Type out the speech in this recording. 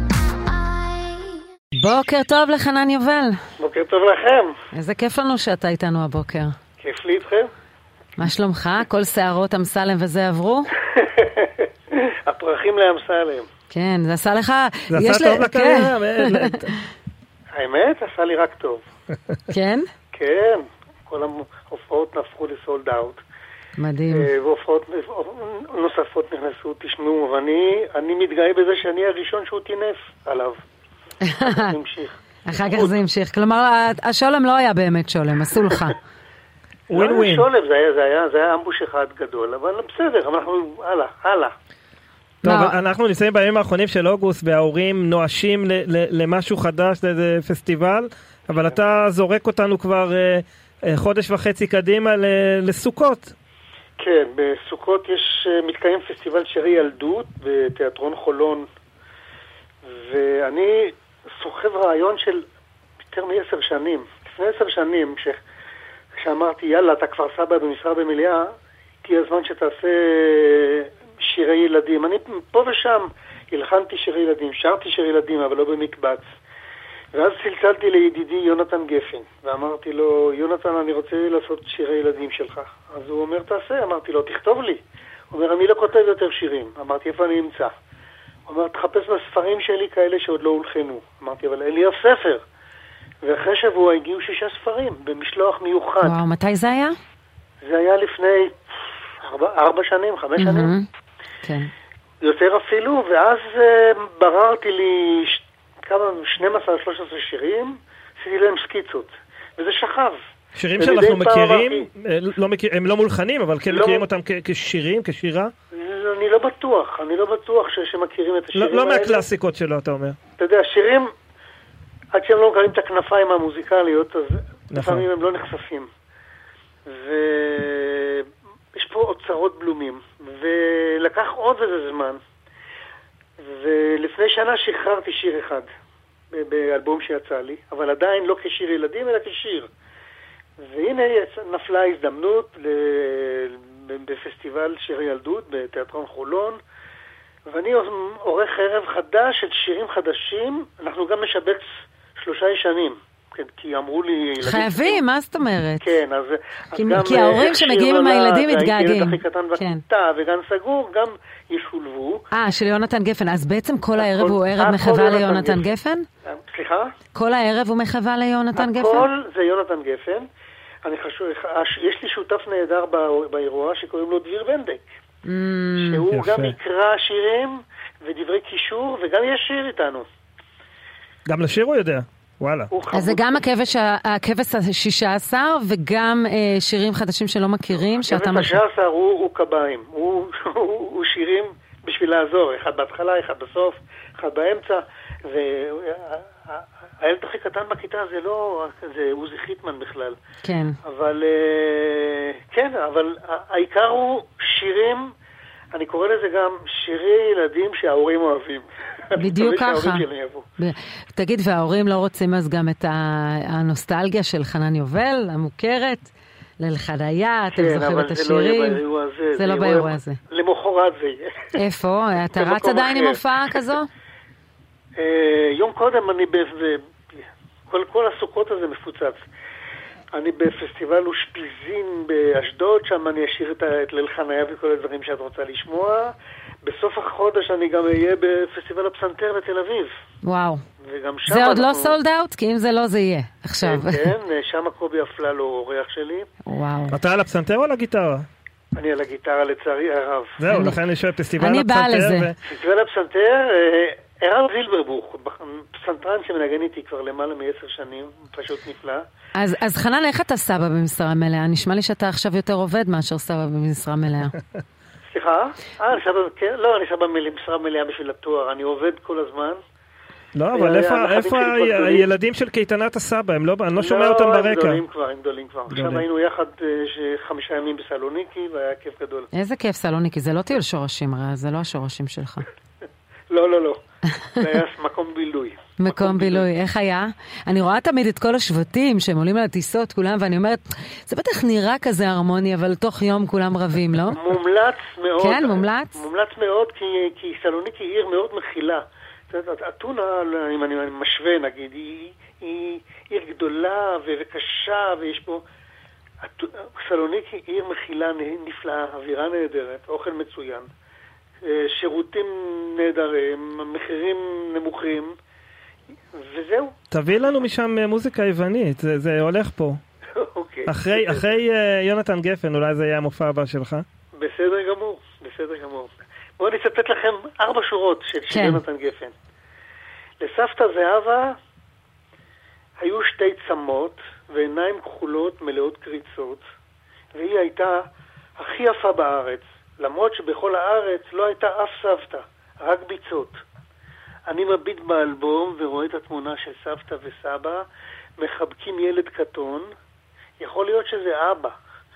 בוקר טוב לחנן יובל. בוקר טוב לכם, איזה כיף לנו שאתה איתנו הבוקר. כיף לי איתכם. מה שלומך? כל שערות אמסלם וזה עברו? הפרחים לאמסלם. כן, זה עשה לך... זה יש עשה ל- טוב לקריירה, באמת. האמת, עשה לי רק טוב. כן, כן? כן, כל ההופעות נהפכו לסולד אאוט. אה, מדהים. והופעות נוספות נכנסו, תשמעו, ואני אני מתגאה בזה שאני הראשון שהוא טינף עליו. נמשיך. אחר כך זה המשיך. כלומר, ה- השולם לא היה באמת שולם, עשו לך. ווין לא ווין. שולב, זה היה- זה היה- זה היה אמבוש אחד גדול, אבל בסדר, אבל אנחנו, הלאה, הלאה. טוב, מה? אנחנו נמצאים בימים האחרונים של אוגוסט וההורים נואשים ל- ל- למשהו חדש, לאיזה פסטיבל, אבל אתה זורק אותנו כבר אה, אה, חודש וחצי קדימה ל- לסוכות. כן, בסוכות יש, אה, מתקיים פסטיבל שירי ילדות בתיאטרון חולון, ואני סוחב רעיון של יותר מעשר שנים. לפני עשר שנים, כש, כשאמרתי, יאללה, אתה כבר סבא במשרה במליאה, תהיה הזמן שתעשה אה, שירי ילדים. אני פה ושם הלחנתי שירי ילדים, שרתי שירי ילדים, אבל לא במקבץ. ואז צלצלתי לידידי יונתן גפן, ואמרתי לו, יונתן, אני רוצה לעשות שירי ילדים שלך. אז הוא אומר, תעשה. אמרתי לו, תכתוב לי. הוא אומר, אני לא כותב יותר שירים. אמרתי, איפה אני אמצא? הוא אומר, תחפש בספרים שלי כאלה שעוד לא הולחנו. אמרתי, אבל אין לי אף ספר. ואחרי שבוע הגיעו שישה ספרים, במשלוח מיוחד. וואו, מתי זה היה? זה היה לפני ארבע, ארבע שנים, חמש שנים. מהמם. כן. יותר אפילו, ואז אה, בררתי לי ש... כמה, 12-13 שירים, עשיתי להם סקיצות, וזה שכב. שירים ומדי שאנחנו פעם מכירים, אמרתי, אה, לא מכיר- הם לא מולחנים, אבל כן לא. מכירים אותם כ- כשירים, כשירה. אני לא בטוח, אני לא בטוח ש... שמכירים את לא השירים לא האלה. מהקלאסיקות שלו, אתה אומר. אתה יודע, שירים, עד שהם לא מקבלים את הכנפיים המוזיקליות, אז נכון. לפעמים הם לא נחשפים. ויש פה אוצרות בלומים, ולקח עוד איזה זמן. ולפני שנה שחררתי שיר אחד ב- באלבום שיצא לי, אבל עדיין לא כשיר ילדים, אלא כשיר. והנה יצא- נפלה ההזדמנות ל- ב- בפסטיבל שיר ילדות בתיאטרון חולון, ואני עורך ערב חדש של שירים חדשים, אנחנו גם נשבץ שלושה ישנים, כן, כי אמרו לי... ילדים- חייבים, מה זאת אומרת? כן, אז... אז כי- גם, כי ההורים אה, שמגיעים שיר עם נולד, הילדים והילד מתגעגעים. הכי קטן כן. בכיתה וגן סגור, גם ישולבו. אה, של יונתן גפן. אז בעצם כל הערב הכל- הוא ערב הכל מחווה יונתן ליונתן גפן. גפן? אה, סליחה? כל הערב הוא מחווה ליונתן גפן? הכל זה יונתן גפן. אני חשוב, הש- יש לי שותף נהדר בא- באירוע שקוראים לו דביר בנדק, Mm, שהוא יפה. גם יקרא שירים ודברי קישור וגם ישיר איתנו. גם לשיר הוא יודע. וואלה. הוא אז זה חמוד. גם הכבש ה- הכבש השישה עשר וגם אה, שירים חדשים שלא מכירים, שאתה שבט משהו. הג'אסר הוא הוא קביים, הוא הוא- הוא שירים בשביל לעזור, אחד בהתחלה, אחד בסוף, אחד באמצע, והילד הכי קטן בכיתה זה לא, זה עוזי חיטמן בכלל. כן. אבל אה, כן, אבל ה- העיקר הוא שירים, אני קורא לזה גם שירי ילדים שההורים אוהבים. אני בדיוק מקווה ככה. שההורים שלי אוהבו. ב- תגיד, וההורים לא רוצים אז גם את ה- הנוסטלגיה של חנן יובל, המוכרת? ליל חניה, אתם כן, זוכרים אבל את זה לא יהיה השירים? באירוע הזה. זה לא יהיה באירוע הזה. למחרת זה יהיה. איפה? אתה במקום רץ עדיין עם אחר. הופעה כזו? אה, יום קודם אני ב... ב- כל, כל הסוכות הזה מפוצץ. אני בפסטיבל אושפיזין באשדוד, שם אני אשאיר את, ה- את ליל חניה וכל הדברים שאת רוצה לשמוע. בסוף החודש אני גם אהיה בפסטיבל הפסנתר בתל אביב. וואו. וגם שם זה עוד לא אנחנו- סולד אאוט? כי אם זה לא, זה יהיה. עכשיו. כן, כן, שם קובי אפללו הוא אורח שלי. וואו. אתה על הפסנתר או על הגיטרה? אני על הגיטרה לצערי הרב. זהו, אני- לכן אני שואל פסטיבל אני באה הפסנתר. לזה. ו- פסטיבל הפסנתר, אה, ערן זילברבוך, פסנתרן שמנגן איתי כבר למעלה מעשר שנים, פשוט נפלא. אז, אז חנן, איך אתה סבא במשרה מלאה? נשמע לי שאתה עכשיו יותר עובד מאשר סבא במשרה מלאה. סליחה? אה, אני סבא, כן, לא, אני סבא במשרה מלאה בשביל התואר, אני עובד כל הזמן. לא, אבל איפה- הנכדים איפה שלי כבר ה- גדולים. הילדים של קייטנת הסבא? הם לא- אני לא שומע אותם לא, הם ברקע. גדולים כבר, הם גדולים כבר. גדולים. עכשיו היינו יחד אה, ש- חמישה ימים בסלוניקי, והיה כיף גדול. איזה כיף, סלוניקי, זה לא טיול שורשים, הרי זה לא השורשים שלך. לא, לא, לא. זה היה מקום בילוי. מקום בילוי, איך היה? אני רואה תמיד את כל השבטים שהם עולים על הטיסות כולם, ואני אומרת, זה בטח נראה כזה הרמוני, אבל תוך יום כולם רבים, לא? מומלץ מאוד. כן, מומלץ? מומלץ מאוד, כי, כי סלוניקי היא עיר מאוד מכילה. את יודעת, אתונה, אם אני אני משווה נגיד, היא, היא עיר גדולה ו- וקשה, ויש פה... אתו- סלוניקי היא עיר מכילה נ- נפלאה, אווירה נהדרת, אוכל מצוין, אה, שירותים נהדרים, מחירים נמוכים, וזהו. תביא לנו משם אה, מוזיקה יוונית, זה, זה הולך פה. אוקיי. אחרי, אחרי אה, יונתן גפן, אולי זה יהיה המופע הבא שלך. בסדר גמור, בסדר גמור. בואו נצטט לכם ארבע שורות של שיר כן. יונתן גפן. לסבתא זהבה היו שתי צמות ועיניים כחולות מלאות קריצות, והיא הייתה הכי יפה בארץ, למרות שבכל הארץ לא הייתה אף סבתא, רק ביצות. אני מביט באלבום ורואה את התמונה של סבתא וסבא מחבקים ילד קטון, יכול להיות שזה אבא.